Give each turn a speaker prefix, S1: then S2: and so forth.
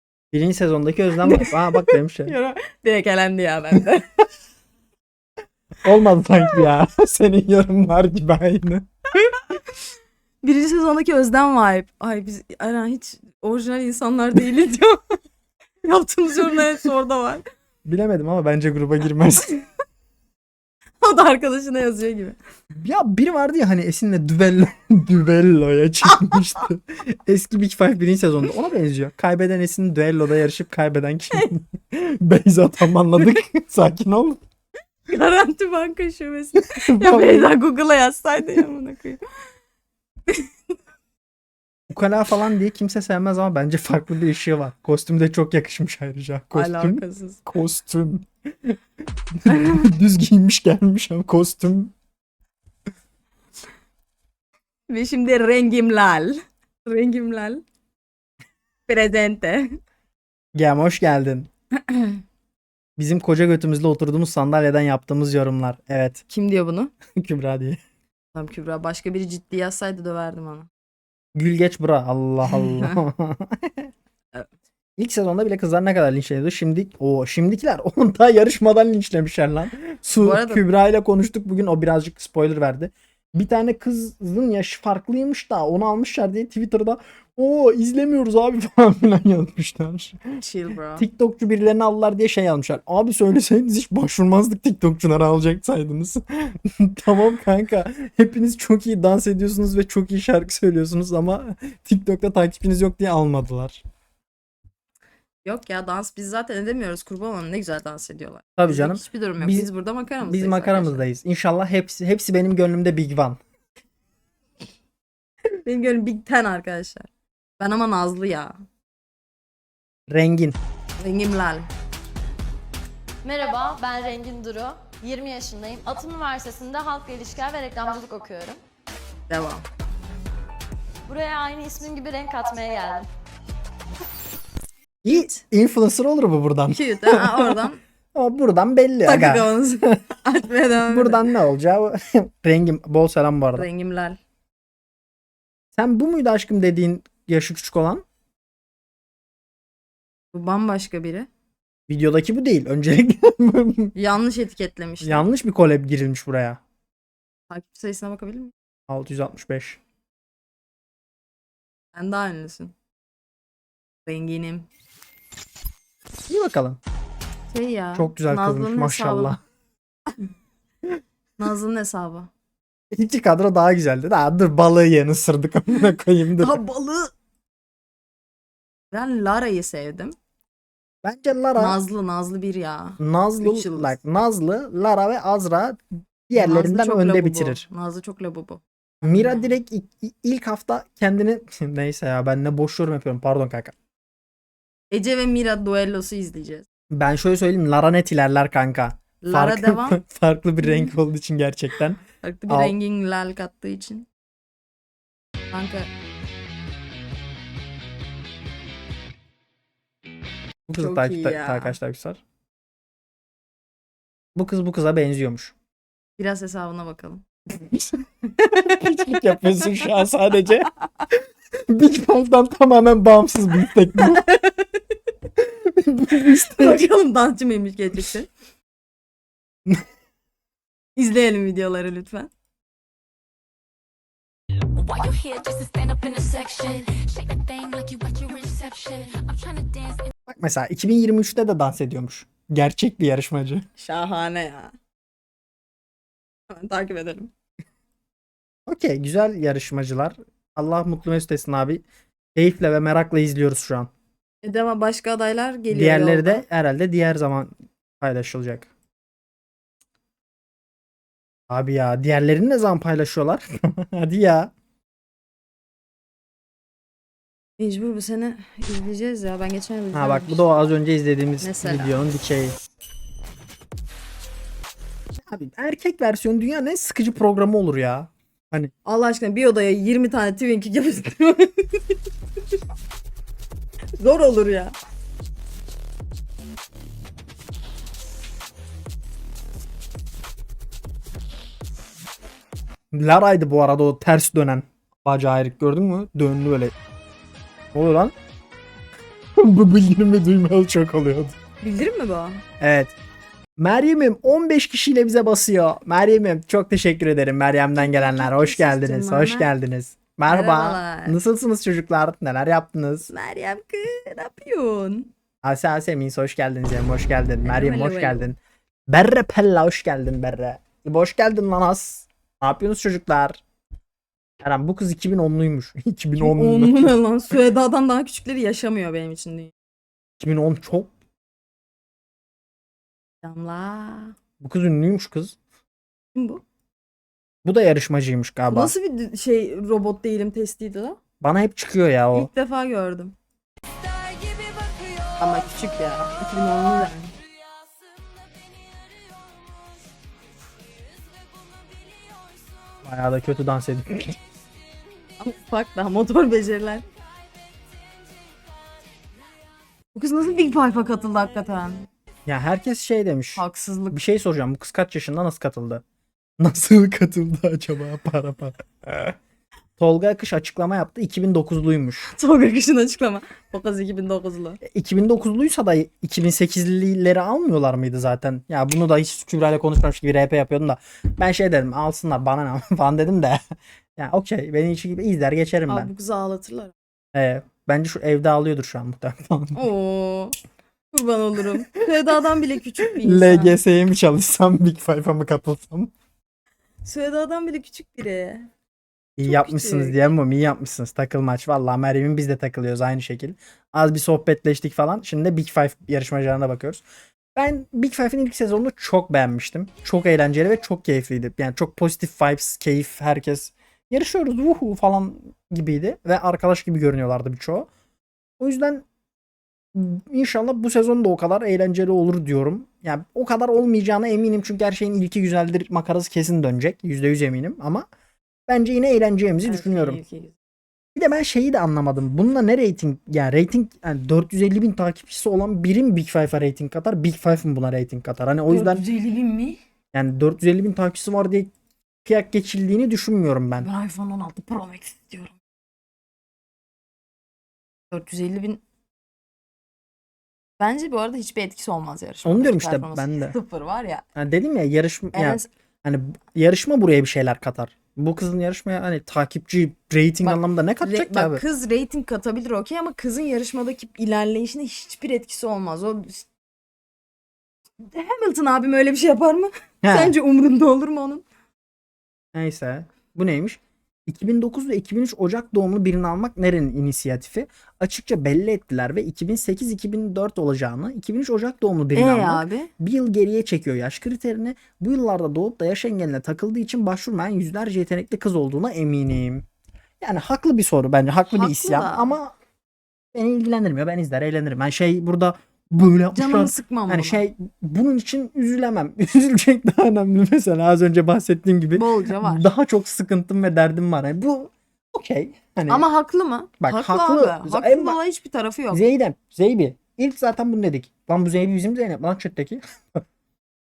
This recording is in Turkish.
S1: Birinci sezondaki Özlem bak. Aa bak demiş ya.
S2: Yorum- Direkt elendi ya bende.
S1: Olmadı sanki ya. Senin yorumlar gibi aynı.
S2: Birinci sezondaki Özden vibe. Ay biz Eren hiç orijinal insanlar değiliz ya. Yaptığımız yorumlar hepsi orada var.
S1: Bilemedim ama bence gruba girmez.
S2: O da arkadaşına yazıyor gibi.
S1: ya biri vardı ya hani Esin'le düello, düelloya çıkmıştı. Eski Big Five birinci sezonda. Ona benziyor. Kaybeden Esin düelloda yarışıp kaybeden kişi. Beyza tam anladık. Sakin ol.
S2: Garanti banka şubesi. ya Beyza Google'a yazsaydı ya bunu koyayım.
S1: Ukala falan diye kimse sevmez ama bence farklı bir ışığı var. Kostüm de çok yakışmış ayrıca. Kostüm.
S2: Alakasız.
S1: Kostüm. Düz giyinmiş gelmiş ama kostüm.
S2: Ve şimdi rengim lal. Rengim lal. Presente.
S1: Gel hoş geldin. Bizim koca götümüzle oturduğumuz sandalyeden yaptığımız yorumlar. Evet.
S2: Kim diyor bunu?
S1: Kübra diye.
S2: Tamam Kübra. Başka biri ciddi yazsaydı döverdim onu.
S1: Gül geç bura. Allah Allah.
S2: Evet.
S1: İlk sezonda bile kızlar ne kadar linçleniyordu. Şimdi o şimdikiler onu daha yarışmadan linçlemişler lan. Su
S2: arada-
S1: Kübra ile konuştuk bugün o birazcık spoiler verdi. Bir tane kızın yaşı farklıymış da onu almışlar diye Twitter'da o izlemiyoruz abi falan filan yazmışlar.
S2: Chill bro.
S1: TikTokçu birilerini aldılar diye şey yazmışlar. Abi söyleseydiniz hiç başvurmazdık TikTokçuları alacaksaydınız. tamam kanka. Hepiniz çok iyi dans ediyorsunuz ve çok iyi şarkı söylüyorsunuz ama TikTok'ta takipçiniz yok diye almadılar.
S2: Yok ya dans biz zaten edemiyoruz kurban olun ne güzel dans ediyorlar.
S1: Tabii
S2: Bizde
S1: canım.
S2: Hiçbir durum yok.
S1: Biz-
S2: Biz, burada makaramızdayız.
S1: Biz
S2: arkadaşlar.
S1: makaramızdayız. İnşallah hepsi hepsi benim gönlümde Big One.
S2: Benim gönlüm Big Ten arkadaşlar. Ben ama Nazlı ya.
S1: Rengin.
S2: Rengim lal.
S3: Merhaba, ben Rengin Duru. 20 yaşındayım. Atım Üniversitesi'nde halkla ilişkiler ve reklamcılık okuyorum.
S2: Devam.
S3: Buraya aynı ismim gibi renk katmaya geldim.
S1: İyi influencer olur bu buradan.
S2: Cute. Oradan
S1: Ama buradan belli.
S2: takı
S1: Aga.
S2: devam edin.
S1: Buradan ne olacağı rengim bol selam bu arada.
S2: Rengim lal.
S1: Sen bu muydu aşkım dediğin yaşı küçük olan?
S2: Bu bambaşka biri.
S1: Videodaki bu değil. Öncelikle
S2: Yanlış etiketlemiş.
S1: yanlış bir collab girilmiş buraya.
S2: Takipçi sayısına bakabilir miyim?
S1: 665.
S2: Sen daha ünlüsün. Renginim.
S1: İyi bakalım.
S2: Şey ya.
S1: Çok güzel kızmış maşallah.
S2: Nazlı'nın hesabı.
S1: İki kadro daha güzeldi. Daha dur balığı yeni ısırdık amına koyayım dur.
S2: Daha balığı. Ben Lara'yı sevdim.
S1: Bence Lara,
S2: Nazlı, Nazlı bir ya.
S1: Nazlı, like, Nazlı, Lara ve Azra diğerlerinden önde
S2: labubu.
S1: bitirir.
S2: Nazlı çok labubu.
S1: Mira direkt ilk, ilk hafta kendini neyse ya ben ne boş yorum yapıyorum pardon kanka.
S2: Ece ve Mira duellosu izleyeceğiz.
S1: Ben şöyle söyleyeyim Lara net ilerler kanka.
S2: Lara
S1: Farklı,
S2: devam.
S1: farklı bir renk olduğu için gerçekten.
S2: Farklı bir
S1: Al.
S2: rengin lal kattığı için. Kanka
S1: Bu kızı
S2: Çok
S1: takip
S2: iyi ya.
S1: arkadaşlar güzel. Bu kız bu kıza benziyormuş.
S2: biraz hesabına bakalım.
S1: Piçlik yapıyorsun şu an sadece. Big Five'dan tamamen bağımsız bir istek bu. Bu istek-
S2: Bakalım dansçı mıymış gerçekten. İzleyelim videoları lütfen.
S4: Why you here just to stand up in a section? Shake that thing like you at your reception. I'm trying to dance in
S1: Bak mesela 2023'te de dans ediyormuş. Gerçek bir yarışmacı.
S2: Şahane ya. Hemen takip edelim.
S1: Okey güzel yarışmacılar. Allah mutlu mesut etsin abi. Keyifle ve merakla izliyoruz şu an.
S2: E devam başka adaylar geliyor
S1: Diğerleri
S2: yolda.
S1: de herhalde diğer zaman paylaşılacak. Abi ya diğerlerini ne zaman paylaşıyorlar? Hadi ya.
S2: Mecbur bu sene izleyeceğiz ya. Ben geçen yıl
S1: Ha bak bu da o az önce izlediğimiz
S2: Mesela.
S1: videonun dikeyi. Abi erkek versiyonu dünya ne sıkıcı programı olur ya.
S2: Allah aşkına bir odaya 20 tane Twinkie yapıştırma. Zor olur ya.
S1: Lara'ydı bu arada o ters dönen. Bacağı ayrık gördün mü? Döndü böyle. Ne oluyor lan? bu bildirimi duymayalı çok oluyordu.
S2: Bildirim mi bu?
S1: Evet. Meryem'im 15 kişiyle bize basıyor. Meryem'im çok teşekkür ederim Meryem'den gelenler. Hoş geldiniz. Hoş geldiniz. Merhaba.
S2: Merhabalar.
S1: Nasılsınız çocuklar? Neler yaptınız?
S2: Meryem kız ne yapıyorsun?
S1: Ase Asemins hoş geldin Cem. Hoş geldin. Meryem hoş geldin. Berre Pella hoş geldin Berre. Hoş geldin lan As. Ne yapıyorsunuz çocuklar? Eren bu kız 2010'luymuş. 2010'lu.
S2: Onun ne lan? Süheda'dan daha küçükleri yaşamıyor benim için diye.
S1: 2010 çok.
S2: Damla.
S1: Bu kız ünlüymüş kız.
S2: Kim bu?
S1: Bu da yarışmacıymış
S2: Bu
S1: galiba.
S2: nasıl bir şey robot değilim testiydi la?
S1: Bana hep çıkıyor ya o.
S2: İlk defa gördüm. Ama küçük ya. 2010'lu yani.
S1: Bayağı da kötü dans ediyor.
S2: Ama ufak daha motor beceriler. Bu kız nasıl Big Five'a katıldı hakikaten?
S1: Ya herkes şey demiş.
S2: Haksızlık.
S1: Bir şey soracağım. Bu kız kaç yaşında nasıl katıldı? Nasıl katıldı acaba para para? Tolga Akış açıklama yaptı. 2009'luymuş.
S2: Tolga Kış'ın açıklama. O kız 2009'lu.
S1: 2009'luysa da 2008'lileri almıyorlar mıydı zaten? Ya bunu da hiç Kübra'yla konuşmamış gibi RP yapıyordum da. Ben şey dedim alsınlar bana ne falan dedim de. ya okey beni hiç gibi izler geçerim
S2: Abi
S1: ben.
S2: bu kızı ağlatırlar.
S1: Ee, bence şu evde ağlıyordur şu an muhtemelen.
S2: Oo. Kurban olurum. Süheda'dan bile küçük bir insan.
S1: LGS'ye mi çalışsam Big Five'a mı katılsam?
S2: Süheda'dan bile küçük biri.
S1: İyi
S2: Çok
S1: yapmışsınız
S2: küçük.
S1: diyemem iyi yapmışsınız takılmaç. Vallahi Meryem'in biz de takılıyoruz aynı şekil. Az bir sohbetleştik falan. Şimdi de Big Five yarışmacılarına bakıyoruz. Ben Big Five'in ilk sezonunu çok beğenmiştim. Çok eğlenceli ve çok keyifliydi. Yani çok pozitif vibes, keyif, herkes yarışıyoruz vuhu falan gibiydi. Ve arkadaş gibi görünüyorlardı birçoğu. O yüzden inşallah bu sezon da o kadar eğlenceli olur diyorum. Yani o kadar olmayacağına eminim çünkü her şeyin ilki güzeldir makarası kesin dönecek. %100 eminim ama bence yine eğleneceğimizi düşünüyorum. Bir de ben şeyi de anlamadım. Bununla ne rating yani rating yani 450 bin takipçisi olan biri mi Big Five'a rating katar? Big Five mi buna rating katar? Hani o yüzden
S2: 450 bin mi?
S1: yani 450 bin takipçisi var diye kıyak geçildiğini düşünmüyorum ben.
S2: Ben iPhone 16 Pro Max istiyorum. 450 bin Bence bu arada hiçbir etkisi olmaz yarışmada.
S1: Onu diyorum işte, ben de.
S2: Sıfır var ya.
S1: Yani dedim ya yarışma yani hani yarışma buraya bir şeyler katar. Bu kızın yarışmaya hani takipçi rating
S2: Bak,
S1: anlamında ne
S2: re-
S1: katacak ki
S2: bak
S1: abi?
S2: kız rating katabilir okey ama kızın yarışmadaki ilerleyişine hiçbir etkisi olmaz. O Hamilton abim öyle bir şey yapar mı?
S1: He,
S2: Sence umurunda olur mu onun?
S1: Neyse. Bu neymiş? 2009 ve 2003 Ocak doğumlu birini almak nerenin inisiyatifi? Açıkça belli ettiler ve 2008-2004 olacağını, 2003 Ocak doğumlu birini
S2: Ee
S1: almak
S2: abi.
S1: bir yıl geriye çekiyor yaş kriterini. Bu yıllarda doğup da yaş engeline takıldığı için başvurmayan yüzlerce yetenekli kız olduğuna eminim. Yani haklı bir soru bence. Haklı,
S2: Haklı
S1: bir isyan ama beni ilgilendirmiyor. Ben izler eğlenirim. Ben şey burada böyle yapmışlar.
S2: Canımı sıkmam
S1: Hani
S2: buna.
S1: şey bunun için üzülemem. Üzülecek daha önemli mesela az önce bahsettiğim gibi.
S2: Bolca var.
S1: Daha çok sıkıntım ve derdim var. Yani bu okey. Hani
S2: Ama haklı mı?
S1: Bak,
S2: haklı,
S1: haklı.
S2: abi. Haklı
S1: En
S2: hiçbir tarafı yok.
S1: Zeydem, Zeybi. İlk zaten bunu dedik. Lan bu Zeybi bizim Zeynep lan chat'teki.